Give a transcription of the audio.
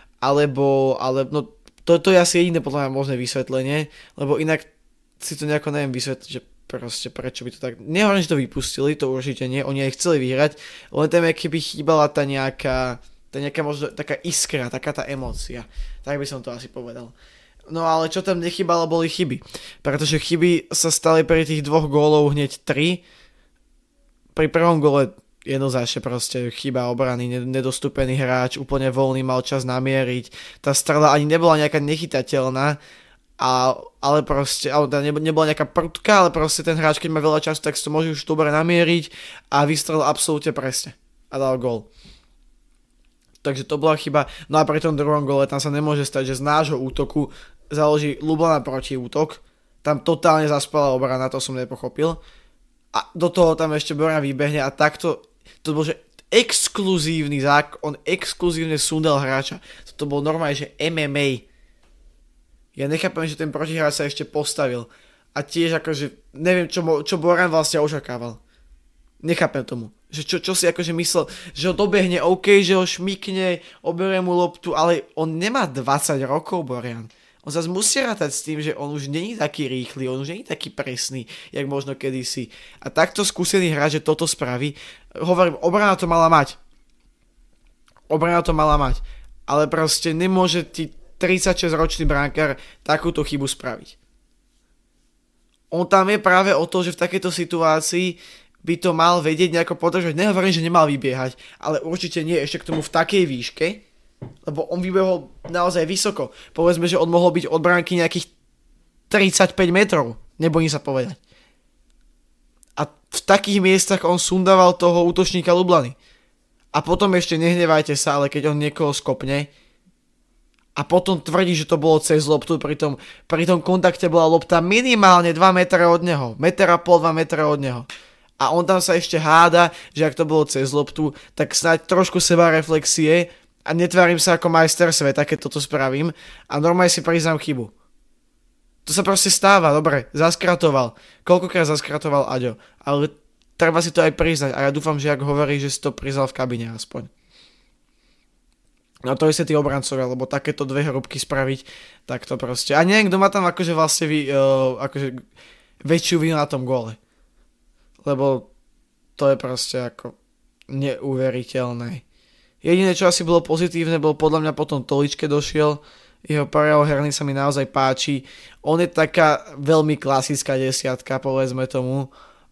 alebo, ale no to, to je asi jediné podľa mňa možné vysvetlenie, lebo inak si to nejako neviem vysvetliť, že proste prečo by to tak... Nehovorím, že to vypustili, to určite nie, oni aj chceli vyhrať, len tam keby chýbala tá nejaká to je nejaká možno taká iskra, taká tá emócia. Tak by som to asi povedal. No ale čo tam nechybalo, boli chyby. Pretože chyby sa stali pri tých dvoch gólov hneď tri. Pri prvom gole jednoznačne proste chyba obrany, nedostúpený hráč, úplne voľný, mal čas namieriť. Tá strela ani nebola nejaká nechytateľná, a, ale proste, ale teda nebola nejaká prudka, ale proste ten hráč, keď má veľa času, tak si to môže už dobre namieriť a vystrelil absolútne presne a dal gól takže to bola chyba. No a pri tom druhom gole tam sa nemôže stať, že z nášho útoku založí Lublana proti útok. Tam totálne zaspala obrana, to som nepochopil. A do toho tam ešte Boran vybehne a takto, to bol, že exkluzívny zák, on exkluzívne sundel hráča. To bol normálne, že MMA. Ja nechápem, že ten protihráč sa ešte postavil. A tiež akože, neviem, čo, čo Boran vlastne očakával. Nechápem tomu. Že čo, čo si akože myslel, že ho dobehne OK, že ho šmikne, oberie mu loptu, ale on nemá 20 rokov, Borian. On zase musí rátať s tým, že on už není taký rýchly, on už není taký presný, jak možno kedysi. A takto skúsený hráč, že toto spraví, hovorím, obrana to mala mať. Obrana to mala mať. Ale proste nemôže ti 36-ročný bránkar takúto chybu spraviť. On tam je práve o to, že v takejto situácii by to mal vedieť nejako podržať. Nehovorím, že nemal vybiehať, ale určite nie ešte k tomu v takej výške, lebo on vybehol naozaj vysoko. Povedzme, že on mohol byť od bránky nejakých 35 metrov, nebojím sa povedať. A v takých miestach on sundával toho útočníka Lublany. A potom ešte nehnevajte sa, ale keď on niekoho skopne a potom tvrdí, že to bolo cez loptu, pri tom, pri tom kontakte bola lopta minimálne 2 metre od neho, meter a pol, 2 metre od neho. A on tam sa ešte háda, že ak to bolo cez loptu, tak snáď trošku seba reflexie a netvárim sa ako majster sveta, keď toto spravím a normálne si priznám chybu. To sa proste stáva, dobre, zaskratoval. Koľkokrát zaskratoval Aďo, ale treba si to aj priznať a ja dúfam, že ak hovorí, že si to priznal v kabine aspoň. No to je tí obrancovia, lebo takéto dve hrobky spraviť, tak to proste. A neviem, kto má tam akože vlastne vy, uh, akože väčšiu vinu na tom gole. Lebo to je proste ako neuveriteľné. Jediné, čo asi bolo pozitívne, bolo podľa mňa potom Toličke došiel, jeho prejav herný sa mi naozaj páči. On je taká veľmi klasická desiatka, povedzme tomu,